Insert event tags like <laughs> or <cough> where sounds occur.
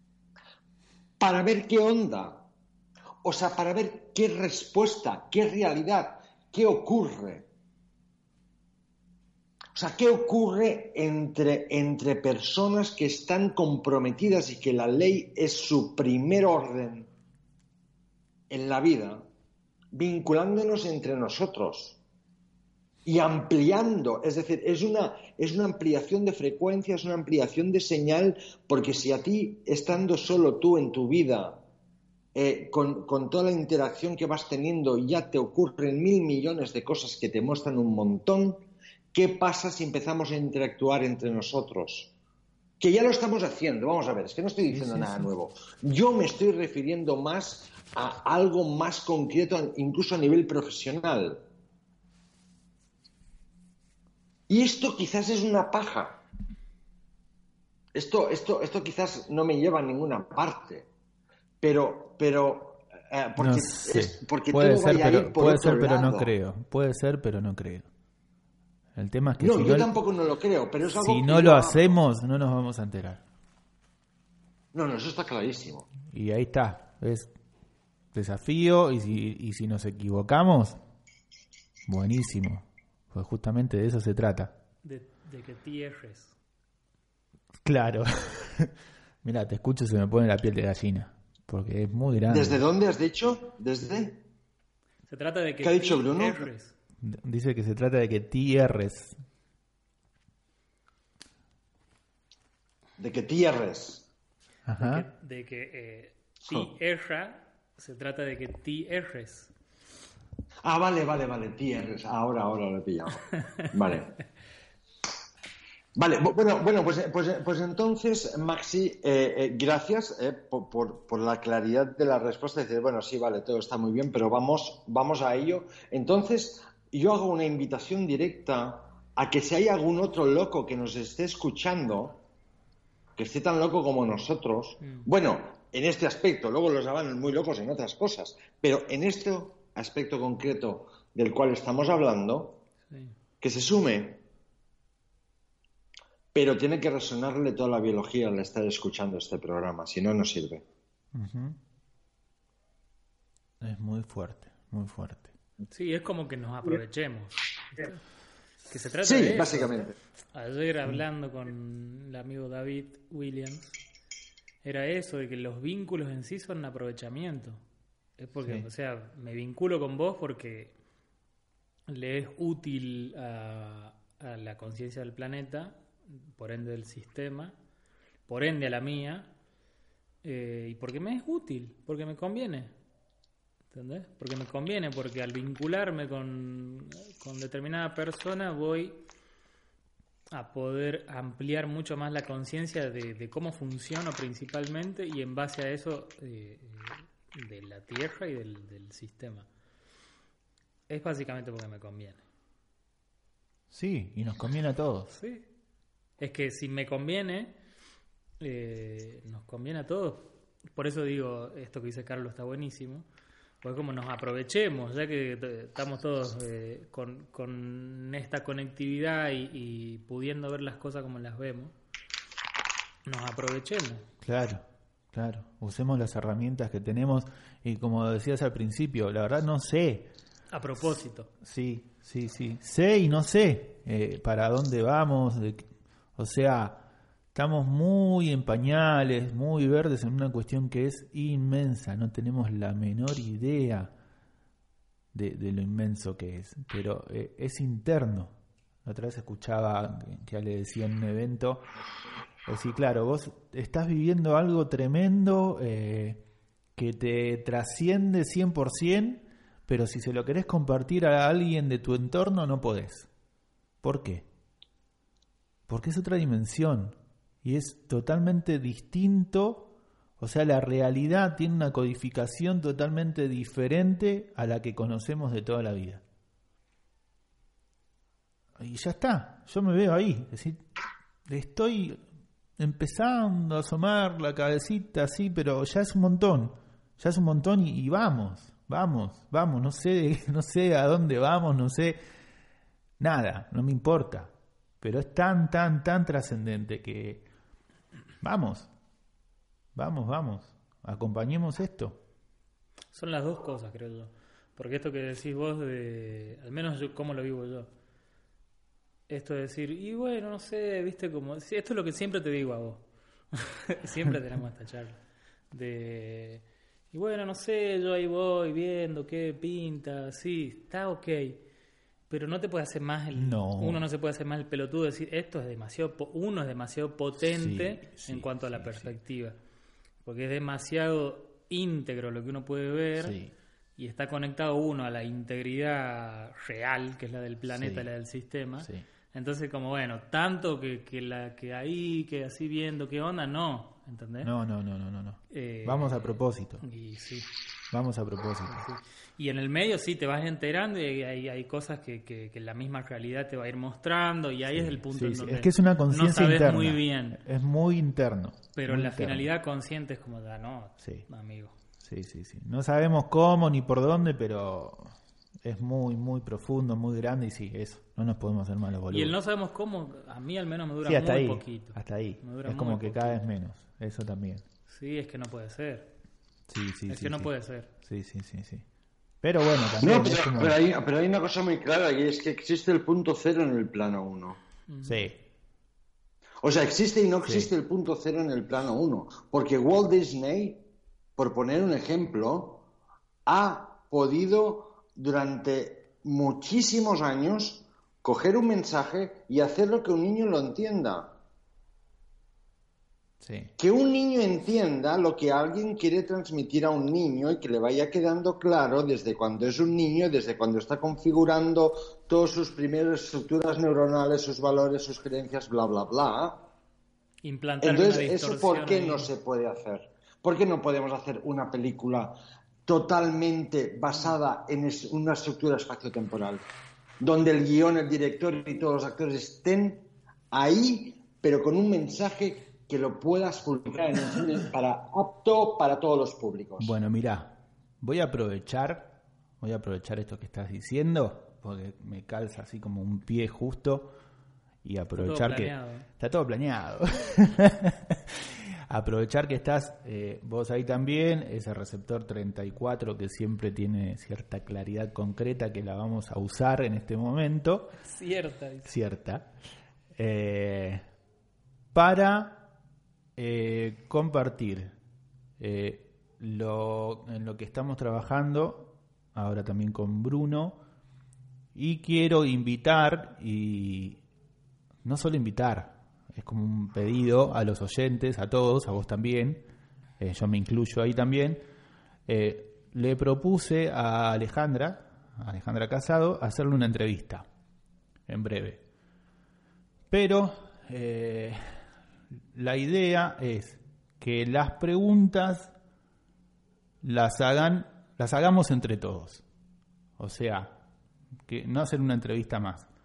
Para ver qué onda. O sea, para ver qué respuesta, qué realidad, qué ocurre o sea, ¿qué ocurre entre, entre personas que están comprometidas y que la ley es su primer orden en la vida, vinculándonos entre nosotros y ampliando? Es decir, es una, es una ampliación de frecuencia, es una ampliación de señal, porque si a ti, estando solo tú en tu vida, eh, con, con, toda la interacción que vas teniendo, ya te ocurren mil millones de cosas que te muestran un montón, ¿Qué pasa si empezamos a interactuar entre nosotros? Que ya lo estamos haciendo, vamos a ver, es que no estoy diciendo nada nuevo. Yo me estoy refiriendo más a algo más concreto, incluso a nivel profesional. Y esto quizás es una paja. Esto, esto, esto quizás no me lleva a ninguna parte. Pero, pero eh, porque, No sé. es- porque puede todo ser, vaya a pero, ir por puede otro ser, pero no creo. Puede ser, pero no creo. El tema es que No, si, yo no, tampoco no lo creo, pero es algo si que no ya- lo hacemos, no nos vamos a enterar. No, no, eso está clarísimo. Y ahí está. Es desafío y si, y si nos equivocamos, buenísimo. Pues justamente de eso se trata. De, de que tierres. Claro. <laughs> Mira, te escucho y se me pone la piel de gallina. Porque es muy grande. ¿Desde dónde has dicho? ¿Desde? Se trata de que ¿Qué ha dicho Bruno? tierres. Dice que se trata de que tierres. De que tierres. Ajá. que- de que eh, tierra se trata de que tierres. Ah, vale, vale, vale, tierres. Ahora, ahora lo he pillado. <laughs> Vale. Vale, bu- bueno, bueno pues, pues, pues entonces, Maxi, eh, eh, gracias eh, por, por- por la claridad de la respuesta. Decir, bueno, sí, vale, todo está muy bien, pero vamos, vamos a ello. Entonces, yo hago una invitación directa a que si hay algún otro loco que nos esté escuchando, que esté tan loco como nosotros, bueno, en este aspecto, luego los habrán muy locos en otras cosas, pero en este aspecto concreto del cual estamos hablando, Sí. que se sume, pero tiene que resonarle toda la biología al estar escuchando este programa, si no, no sirve. Es muy fuerte, muy fuerte. Sí, es como que nos aprovechemos. Que se trata Sí, de básicamente. Ayer hablando con el amigo David Williams, era eso, de que los vínculos en sí son un aprovechamiento. Es porque, Sí. o sea, me vinculo con vos porque le es útil a, a la conciencia del planeta, por ende del sistema, por ende a la mía, eh, y porque me es útil, porque me conviene. ¿Entendés? Porque me conviene, porque al vincularme con, con determinada persona voy a poder ampliar mucho más la conciencia de, de cómo funciono principalmente y en base a eso eh, de la Tierra y del, del sistema. Es básicamente porque me conviene. Sí, y nos conviene a todos. Sí. Es que si me conviene, eh, nos conviene a todos. Por eso digo, esto que dice Carlos está buenísimo. Pues como nos aprovechemos, ya que estamos todos eh, con, con esta conectividad y, y pudiendo ver las cosas como las vemos, nos aprovechemos. Claro, claro. Usemos las herramientas que tenemos y como decías al principio, la verdad no sé. A propósito. Sí, sí, sí. Sé y no sé eh, para dónde vamos. de o sea, estamos muy en pañales, muy verdes en una cuestión que es inmensa. No tenemos la menor idea de, lo inmenso que es. Pero eh, es interno. Otra vez escuchaba que- le decía en un evento. Pues sí, claro, vos estás viviendo algo tremendo eh, que te trasciende 100%, pero si se lo querés compartir a alguien de tu entorno, no podés. ¿Por qué? Porque es otra dimensión y es totalmente distinto, o sea, la realidad tiene una codificación totalmente diferente a la que conocemos de toda la vida. Y ya está, yo me veo ahí, es decir, estoy empezando a asomar la cabecita así, pero ya es un montón, ya es un montón y, y vamos, vamos, vamos, no sé, <laughs> no sé a dónde vamos, no sé nada, no me importa, pero es tan, tan, tan trascendente que vamos, vamos, vamos, acompañemos esto. Son las dos cosas, creo yo. Porque esto que decís vos, de, al menos yo, cómo lo vivo yo. Esto de decir, y bueno, no sé, viste como... esto es lo que siempre te digo a vos. <laughs> siempre tenemos esta charla. De... Y bueno, no sé, yo ahí voy viendo qué pinta, sí, está ok. Pero no te puede hacer más el... No. Uno no se puede hacer más el pelotudo de decir, esto es demasiado... Uno es demasiado potente Sí, sí, en cuanto a la perspectiva. Porque es demasiado íntegro lo que uno puede ver y está conectado uno a la integridad real, que es la del planeta, la del sistema. Entonces, como bueno, tanto que, que la que ahí, que así viendo qué onda, no, ¿entendés? No, no, no, no, no, no. Eh, Vamos a propósito, Y sí, vamos a propósito. sí. Y en el medio sí te vas enterando y hay, hay cosas que, que, que la misma realidad te va a ir mostrando y ahí es el punto Sí, en sí, donde Es que es una no conciencia sabes interna. muy bien. Es muy interno. Pero muy la interno. finalidad consciente es como, da, no, Sí. amigo. Sí, sí, sí. No sabemos cómo ni por dónde, pero es muy, muy profundo, muy grande y sí, eso. No nos podemos hacer malos boludos. Y el no sabemos cómo, a mí al menos me dura sí, hasta muy ahí, poquito. hasta ahí. Me dura Es como que poquito. cada vez menos. Eso también. Sí, es que no puede ser. Sí, sí, es sí. que no sí. puede ser. Sí, sí, sí, sí. Pero bueno, también No, es pero, como... pero hay, pero hay una cosa muy clara y es que existe el punto cero en el plano 1. Sí, O sea, existe y no existe el punto cero en el plano 1. Porque Walt Disney, por poner un ejemplo, ha podido durante muchísimos años coger un mensaje y hacerlo que un niño lo entienda. Sí. Que un niño entienda lo que alguien quiere transmitir a un niño y que le vaya quedando claro desde cuando es un niño, desde cuando está configurando todas sus primeras estructuras neuronales, sus valores, sus creencias, bla, bla, bla. Implantar Entonces, una ¿eso por qué ahí. no se puede hacer? ¿Por qué no podemos hacer una película totalmente basada en una estructura espaciotemporal? Donde el guion, el director y todos los actores estén ahí, pero con un mensaje que lo puedas publicar en el cine para apto para todos los públicos. Bueno, mira, voy a aprovechar, voy a aprovechar esto que estás diciendo, porque me calza así como un pie justo y aprovechar que planeado. está todo planeado. <laughs> aprovechar que estás eh, vos ahí también, ese receptor 34 que siempre tiene cierta claridad concreta que la vamos a usar en este momento Cierta. cierta, eh, para eh, compartir eh, lo, en lo que estamos trabajando, ahora también con Bruno, y quiero invitar, y no solo invitar, es como un pedido a los oyentes, a todos, a vos también, eh, yo me incluyo ahí también, le propuse a Alejandra, a Alejandra Casado, hacerle una entrevista en breve. Pero la idea es que las preguntas las hagan, las hagamos entre todos. O sea, que no hacer una entrevista más.